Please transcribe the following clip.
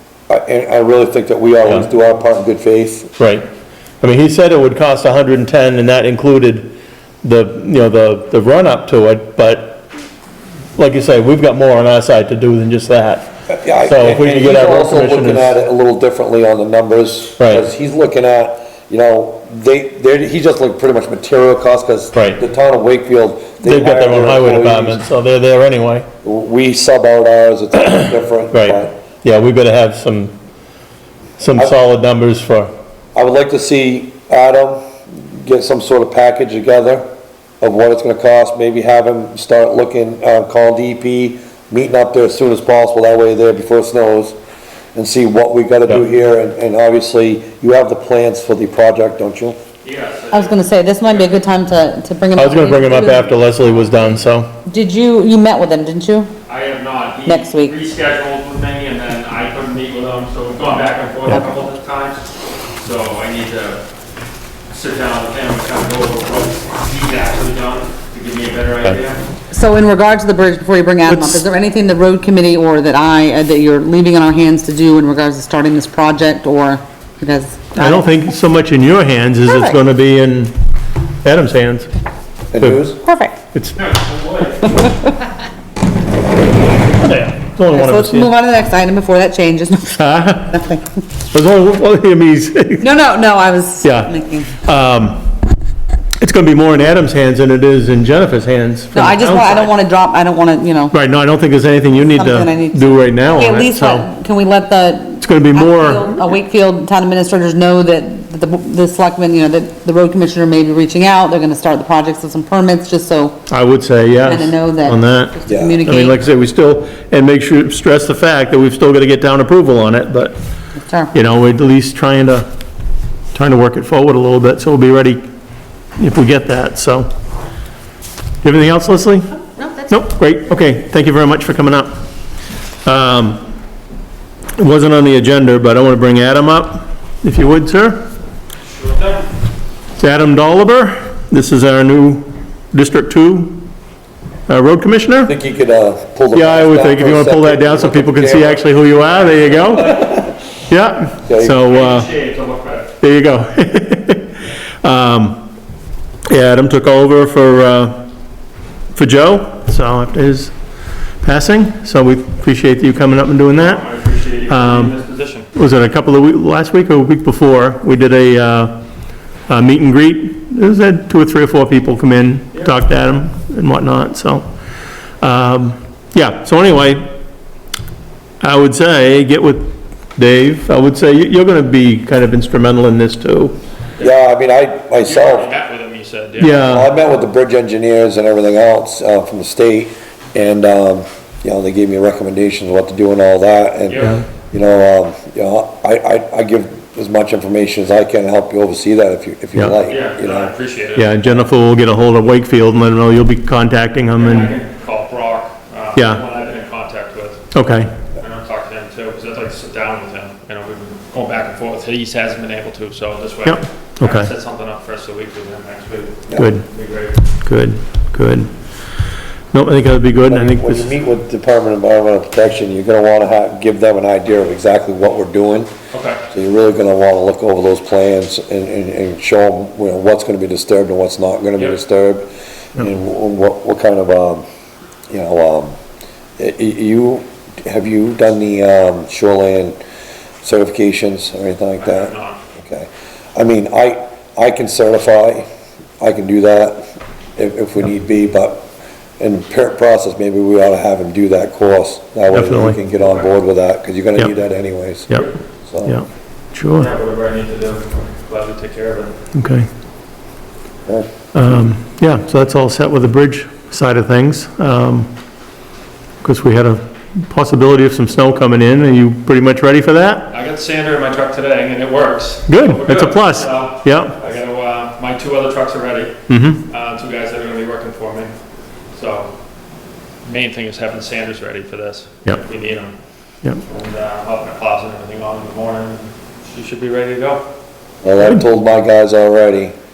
I- and I really think that we always Yeah. do our part in good faith. Right. I mean, he said it would cost 110, and that included the, you know, the, the run-up to it, but like you say, we've got more on our side to do than just that. Uh, Yeah, I- So if we and could get he's our road also Looking at commissioners, it a little differently on the numbers. Right. Because he's looking at, you know, they, they, he just looked pretty much material costs, because Right. the town of Wakefield. they they've got their hire own highway employees. department, so they're there anyway. We sub out ours, it's a little different. Right. but- Yeah, we better have some, some solid numbers for, I would like to see Adam get some sort of package together of what it's gonna cost, maybe have him start looking, uh, call DP, meeting up there as soon as possible, that way there before it snows, and see what we gotta do Yeah. here, and, and obviously, you have the plans for the project, don't you? Yes. I was gonna say, this might be a good time to, to bring him I up. was gonna bring them up after Leslie was done, so, Did you, you met with him, didn't you? I have not. He Next week. Rescheduled with me and then I couldn't meet with him, so we've gone back and forth a couple of times. So I need to sit down with him and kind of go over what he's actually done to give me a better idea. So in regard to the bridge, before you bring Adam up, Let's- is there anything the road committee or that I, uh, that you're leaving in our hands to do in regards to starting this project, or it has? I don't think so much in your hands as it's Perfect. gonna be in Adam's hands. And who's? Perfect. It's, Yeah, so what? yeah, it's only one of us So let's here. move on to the next item before that changes. Huh? There's only one of him, he's- No, no, no, I was Yeah. making, um, it's gonna be more in Adam's hands than it is in Jennifer's hands. from no, I the just, town wa- I don't side. wanna drop, I don't wanna, you know. Right, no, I don't think there's anything you need Something I to need to- do right now Okay, At on it, least, so. let- can we let the? It's gonna be more, Wakefield- uh, Wakefield town administrators know that the, the selectmen, you know, that the road commissioner may be reaching out, they're gonna start the projects with some permits, just so I would say, yes, kinda know that. on just that. to Yeah. I I mean, like I Communicate, say, we still, and make sure, stress the fact that we've still gotta get down approval on it, but, Sure. you know, we're at least trying to, trying to work it forward a little bit, so we'll be ready if we get that, so. Do you have anything else, Leslie? No, that's, Nope, great, okay, thank you very much for coming up. Um, It wasn't on the agenda, but I want to bring Adam up, if you would, sir. Sure thing. It's Adam Dolliver, this is our new District Two uh, Road Commissioner. Think you could, uh, pull the. Yeah, I mask would down think, if for you a want to pull that second, down so look at people can the see camera. actually who you are, there you go. Yeah, Okay. so, uh, Shade to look better. there you go. Um, yeah, Adam took over for, uh, for Joe, so after his passing, so we appreciate you coming up and doing that. I appreciate you being Um, in this position. Was it a couple of week, last week or a week before, we did a, uh, a meet and greet. It was had two or three or four people come in, talk to Adam and whatnot, so. Um, yeah, so anyway, I would say, get with Dave, I would say, you- you're gonna be kind of instrumental in this too. Yeah, I mean, I, You already myself, met with him, you said, yeah? Yeah, well, I met with the bridge engineers and everything else, uh, from the state, and, um, you know, they gave me recommendations what to do and all that, and Yeah. You know, um, you know, I, I, I give as much information as I can to help you oversee that if you, if you Yeah. like, Yeah, you no, I know. appreciate it. yeah, and Jennifer will get a hold of Wakefield and let them know you'll be contacting them And I and, can call Brock, uh, Yeah. one I've been in contact with. okay, And I'll talk to him too, because I'd like to sit down with him, you know, we've been going back and forth, he hasn't been able to, so this way. Yep, I okay. can Set something up first of the week with him next week. good, Be great. good, good. No, I think that'd be good, and I think When this. you meet with Department of Environmental Protection, you're gonna wanna have, give them an idea of exactly what we're doing. Okay, So you're really gonna wanna look over those plans and, and, and show them, you know, what's gonna be disturbed and what's not gonna be Yeah. disturbed. And wh- what, what kind of, um, you know, um, y- y- you, have you done the, um, shoreline certifications or anything like I that? have not. Okay, I mean, I, I can certify, I can do that if, if we need be, but in parent process, maybe we ought to have him do that course. That way Definitely. we can get on board with that, because you're gonna need Yep. that anyways. Yep, So, yep, sure. Yeah, whatever I need to do, I'm glad to take care of it. Okay. Yeah. Um, Yeah, so that's all set with the bridge side of things. Because we had a possibility of some snow coming in, are you pretty much ready for that? I got sander in my truck today, and it works. We're Good, that's a plus. So, Yeah, I got, uh, my two other trucks are ready, mm-hmm, uh, two guys that are gonna be working for me, so, main thing is having sanders ready for this. Yep. If we need them. Yep. And, uh, I'm up in the closet and everything on in the morning, she should be ready to go. Well, I've told my guys already,